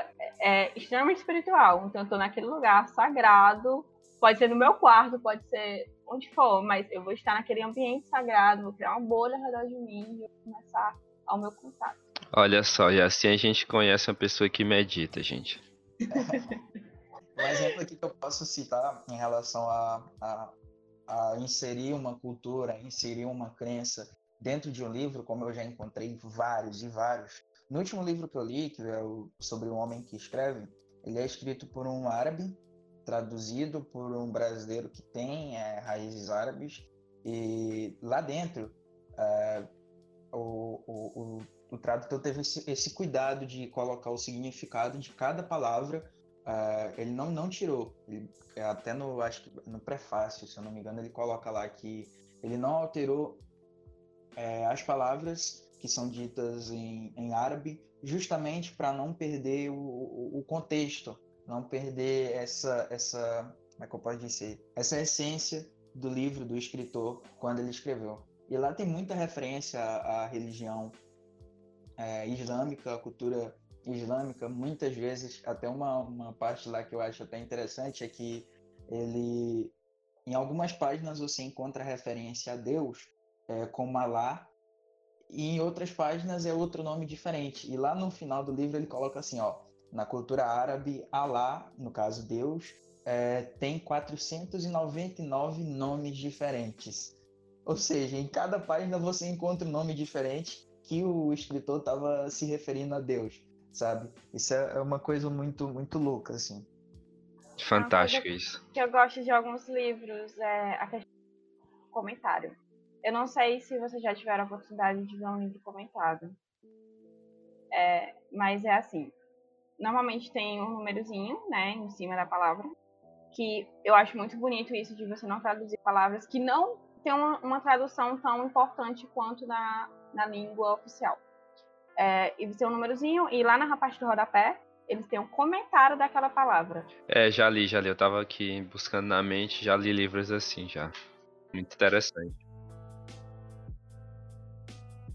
é extremamente espiritual. Então eu tô naquele lugar sagrado, pode ser no meu quarto, pode ser onde for, mas eu vou estar naquele ambiente sagrado, vou criar uma bolha ao redor de mim e vou começar ao meu contato. Olha só, e assim a gente conhece uma pessoa que medita, gente. um exemplo aqui que eu posso citar em relação a, a, a inserir uma cultura, inserir uma crença dentro de um livro, como eu já encontrei vários e vários, no último livro que eu li, que é o, sobre o homem que escreve, ele é escrito por um árabe, traduzido por um brasileiro que tem é, raízes árabes, e lá dentro é, o, o, o, o, tradutor teve esse, esse, cuidado de colocar o significado de cada palavra. É, ele não, não tirou, ele, é, até no, acho que no prefácio, se eu não me engano, ele coloca lá que ele não alterou é, as palavras que são ditas em, em árabe, justamente para não perder o, o, contexto, não perder essa, essa, como é que eu posso dizer, essa essência do livro do escritor quando ele escreveu. E lá tem muita referência à, à religião é, islâmica, à cultura islâmica. Muitas vezes, até uma, uma parte lá que eu acho até interessante é que ele, em algumas páginas, você encontra referência a Deus é, como Alá, e em outras páginas é outro nome diferente. E lá no final do livro ele coloca assim, ó, na cultura árabe, Alá, no caso Deus, é, tem 499 nomes diferentes. Ou seja, em cada página você encontra um nome diferente que o escritor estava se referindo a Deus, sabe? Isso é uma coisa muito, muito louca, assim. Fantástico isso. Que eu gosto de alguns livros é a questão do comentário. Eu não sei se vocês já tiveram a oportunidade de ver um livro comentado. É, mas é assim. Normalmente tem um númerozinho, né, em cima da palavra. Que eu acho muito bonito isso de você não traduzir palavras que não tem uma, uma tradução tão importante quanto na, na língua oficial. É, e você tem um númerozinho, e lá na parte do rodapé, eles têm um comentário daquela palavra. É, já li, já li. Eu tava aqui buscando na mente, já li livros assim já. Muito interessante.